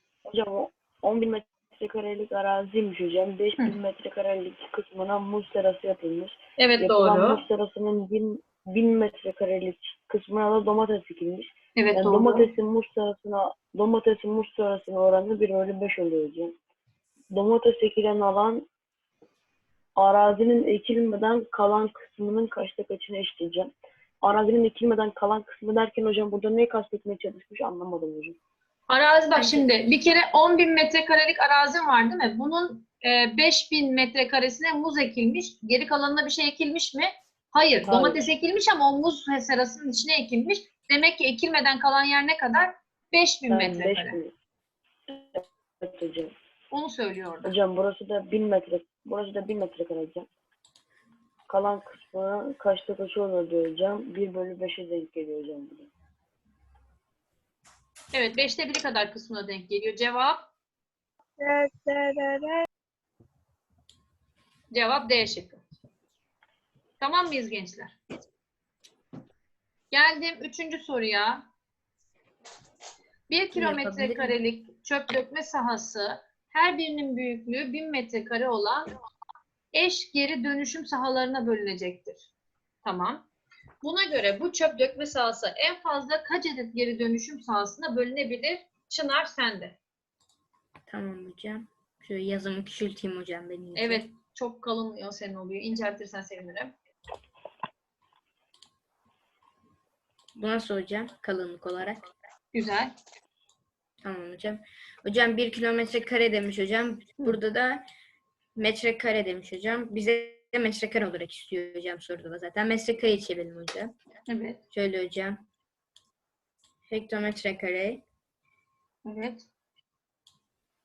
Hocam o 10 bin metrekarelik araziymiş hocam. 5 bin metrekarelik kısmına muz serası yapılmış. Evet Yapılan doğru. muz serasının 1000, 1000 metrekarelik kısmına da domates ekilmiş. Evet Yani doğru. domatesin muz serasına domatesin muz serasına oranı 1 bölü 5 oluyor hocam. Domates ekilen alan arazinin ekilmeden kalan kısmının kaçta kaçını eşitleyeceğim. Arazinin ekilmeden kalan kısmı derken hocam burada ne kastetmeye çalışmış anlamadım hocam. Arazi bak şimdi bir kere 10 bin metrekarelik arazim var değil mi? Bunun e, 5 bin metrekaresine muz ekilmiş. Geri kalanına bir şey ekilmiş mi? Hayır. Hayır. Domates ekilmiş ama o muz serasının içine ekilmiş. Demek ki ekilmeden kalan yer ne kadar? 5 bin Ben beş metrekare. bin- Evet hocam. Onu söylüyor orada. Hocam burası da 1000 metre. Burası da 1000 metrekare hocam. Kalan kısmı kaçta kaçı olur diyor hocam. 1 bölü 5'e denk geliyor hocam bu da. Evet 5'te 1'i kadar kısmına denk geliyor. Cevap? Cevap D şıkkı. Tamam mıyız gençler? Geldim üçüncü soruya. Bir kilometre karelik çöp dökme sahası her birinin büyüklüğü 1000 metrekare olan eş geri dönüşüm sahalarına bölünecektir. Tamam. Buna göre bu çöp dökme sahası en fazla kaç adet geri dönüşüm sahasına bölünebilir? Çınar sende. Tamam hocam. Şöyle yazımı küçülteyim hocam benim için. Evet, çok kalın senin oluyor. İnceltirsen sevinirim. Nasıl hocam? Kalınlık olarak. Güzel. Tamam hocam. Hocam 1 kilometre kare demiş hocam. Burada da metrekare demiş hocam. Bize de metrekare olarak istiyor hocam soruda da zaten. Metrekareye çevirelim hocam. Evet. Şöyle hocam. Hektometre kare. Evet.